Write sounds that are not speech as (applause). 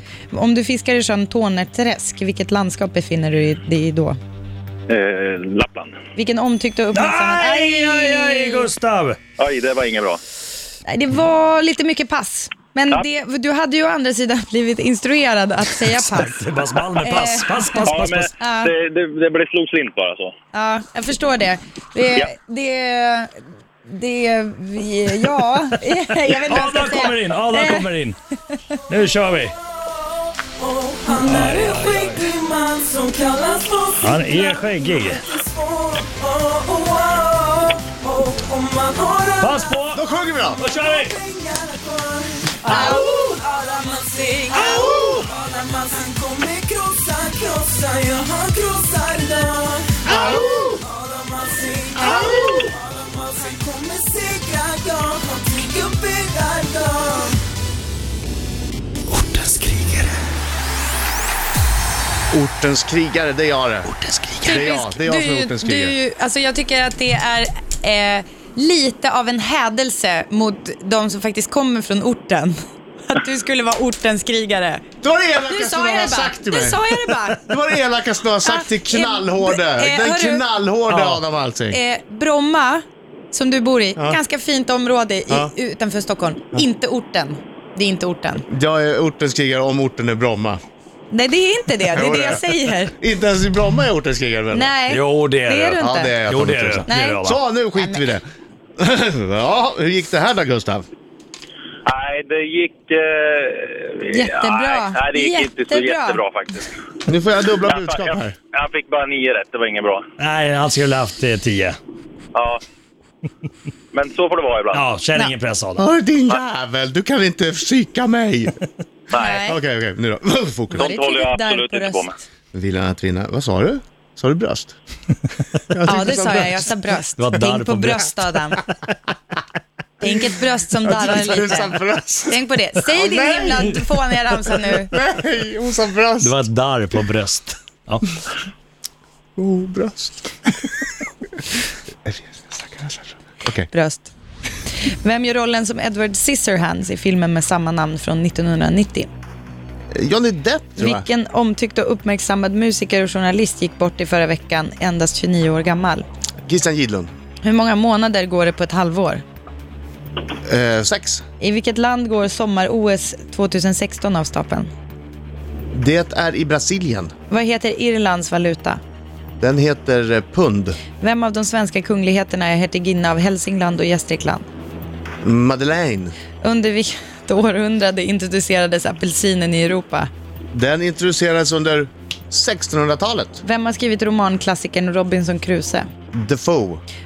Om du fiskar i sjön Tåneträsk, vilget landskap befinner du dig i då? Eh, Lappland. Vilken omtyckt och uppmärksammad... Aj, aj, aj Gustav! Aj, det var inget bra. Nej, Det var lite mycket pass. Men det, du hade ju å andra sidan (laughs) blivit instruerad att (laughs) säga pass. Det är Bas Malmer, pass, pass, pass, Ja, pass, men pass. Ah. det, det, det blev slog slint bara så. Ja, jag förstår det. Det... Ja. det det, vi- ja, (laughs) jag vet inte vad jag ska Adam säga. kommer in, Adam Eh, kommer in. Nu kör vi! Han är en skäggig man som kallas för Han är skäggig. Sisus. Oh, oh, oh, oh, oh. Om man har alla Pass på! Då sjunger vi då! Då kör vi! pengar kvar. Alla man svingar. Alla man han kommer krossa, krossa. Ja, han krossar dem. Alla man svingar. Alla man sen kommer segra dem. Han trygguppbyggar dem. Ortens krigare. Ortens krigare, det är jag det. Ortens krigare. Det är jag, det är jag som är ortens krigare. du, alltså jag tycker att det är eh, lite av en hädelse mot de som faktiskt kommer från orten. (laughs) Att du skulle vara ortens krigare. Det var det Nu elakaste sa någon jag har det bara. sagt till Nu mig. sa jag det (laughs) bara. Det var det elakaste någon har sagt till Ah, eh, knallhårde. eh, Den hörru. knallhårde Ja. Adam Alsing. Eh, Bromma, som du bor i, ganska fint område i, Ja. utanför Stockholm. Inte orten. Det är inte orten. Jag är ortens krigare om orten är Bromma. Nej, det är inte det. Det Jo, är det det är. jag säger. (laughs) Inte ens i Bromma är ortens krigare väl? Nej, Jo, det är det är det. du Ja, inte. det är jag. Jo, det är det. Nej. Det är det, Adam. Så, nu skiter vi i det. (laughs) ja, hur gick det här då Gustav? Nej, det gick... Eh, Jättebra. Nej, nej, det gick inte så Jättebra. jättebra faktiskt. Nu får jag dubbla Jag, budskap jag, här. jag fick bara nio rätt, det var inget bra. Nej, han skulle ha haft eh, 10. Ja. Men så får det vara ibland. Ja, känn Nej. ingen (laughs) press Adam. Hör din jävel, du kan inte psyka mig. Okej, Nej. okej, nu då. (laughs) Fokus. Sånt håller jag där absolut på inte på med. Vill han att vinna? Vad sa du? Sa du bröst? Jag Ja, tyckte det som sa jag. Jag bröst. sa bröst. Det var darr Tänk på på bröst, Adam. Tänk ett bröst som darrar Du sa lite. bröst. (laughs) Tänk på det. Säg din nej. himla fåniga ramsa nu. Nej, hon sa bröst. Det var ett darr på bröst. Ja. Oh, bröst. (laughs) Okej. Bröst. Vem gör rollen som Edward Scissorhands i filmen med samma namn från 1990? Johnny Depp tror jag. Vilken omtyckt och uppmärksammad musiker och journalist gick bort i förra veckan, endast 29 år gammal? Christian Gidlund. Hur många månader går det på ett halvår? Eh, sex. I vilket land går sommar-OS 2016 av stapeln? Det är i Brasilien. Vad heter Irlands valuta? Den heter eh, pund. Vem av de svenska kungligheterna är hertiginna av Hälsingland och Gästrikland? Madeleine. Under vilket århundrade introducerades apelsinen i Europa? Den introducerades under 1600-talet. Vem har skrivit romanklassikern Robinson Crusoe? Defoe.